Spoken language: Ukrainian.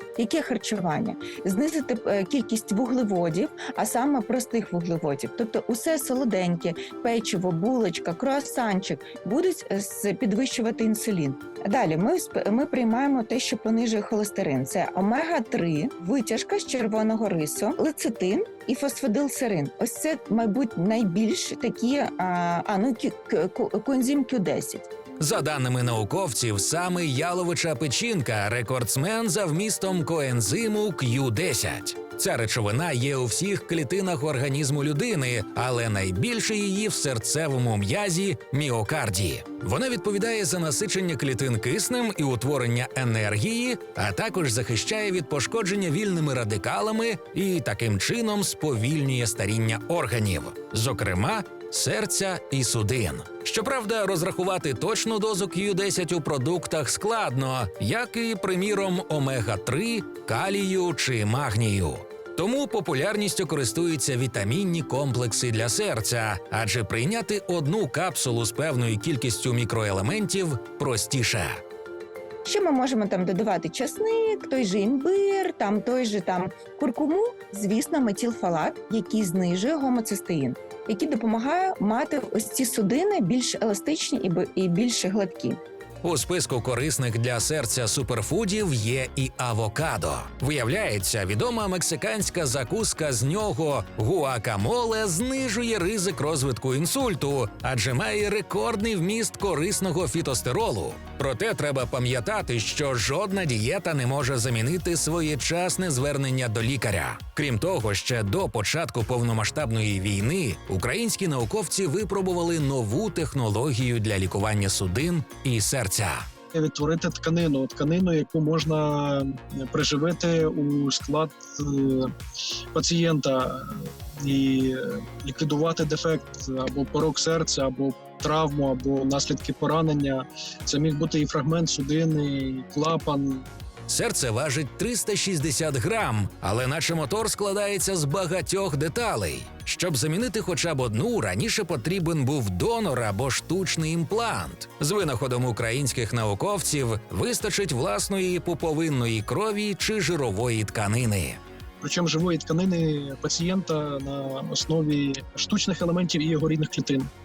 Яке харчування? Знизити е, кількість вуглеводів, а саме простих вуглеводів. Тобто усе солоденьке, печиво, булочка, круасанчик будуть е, підвищувати інсулін. Далі ми, ми приймаємо те, що понижує холестерин. Це омега-3, витяжка з червоного рису, лецитин і фосфодилсерин. Ось це, мабуть, найбільш такі а, а ну кі- к- ко- коензим Q10. За даними науковців, саме яловича печінка рекордсмен за вмістом коензиму Q10. Ця речовина є у всіх клітинах організму людини, але найбільше її в серцевому м'язі міокарді. Вона відповідає за насичення клітин киснем і утворення енергії, а також захищає від пошкодження вільними радикалами і таким чином сповільнює старіння органів, зокрема серця і судин. Щоправда, розрахувати точну дозу Q10 у продуктах складно, як і, приміром, омега-3, калію чи магнію. Тому популярністю користуються вітамінні комплекси для серця, адже прийняти одну капсулу з певною кількістю мікроелементів простіше. Що ми можемо там додавати? Часник, той же імбир, там той же там куркуму, звісно, метілфалат, який знижує гомоцистеїн, який допомагає мати ось ці судини більш еластичні і більш гладкі. У списку корисних для серця суперфудів є і авокадо. Виявляється, відома мексиканська закуска з нього гуакамоле знижує ризик розвитку інсульту, адже має рекордний вміст корисного фітостеролу. Проте треба пам'ятати, що жодна дієта не може замінити своєчасне звернення до лікаря. Крім того, ще до початку повномасштабної війни українські науковці випробували нову технологію для лікування судин і серця. відтворити тканину, тканину, яку можна приживити у склад е, пацієнта і ліквідувати дефект або порок серця, або травму, або наслідки поранення. Це міг бути і фрагмент судини, і клапан, Серце важить 360 грам, але наче мотор складається з багатьох деталей. Щоб замінити хоча б одну, раніше потрібен був донор або штучний імплант. З винаходом українських науковців вистачить власної пуповинної крові чи жирової тканини. причому живої тканини пацієнта на основі штучних елементів і його рідних клітин.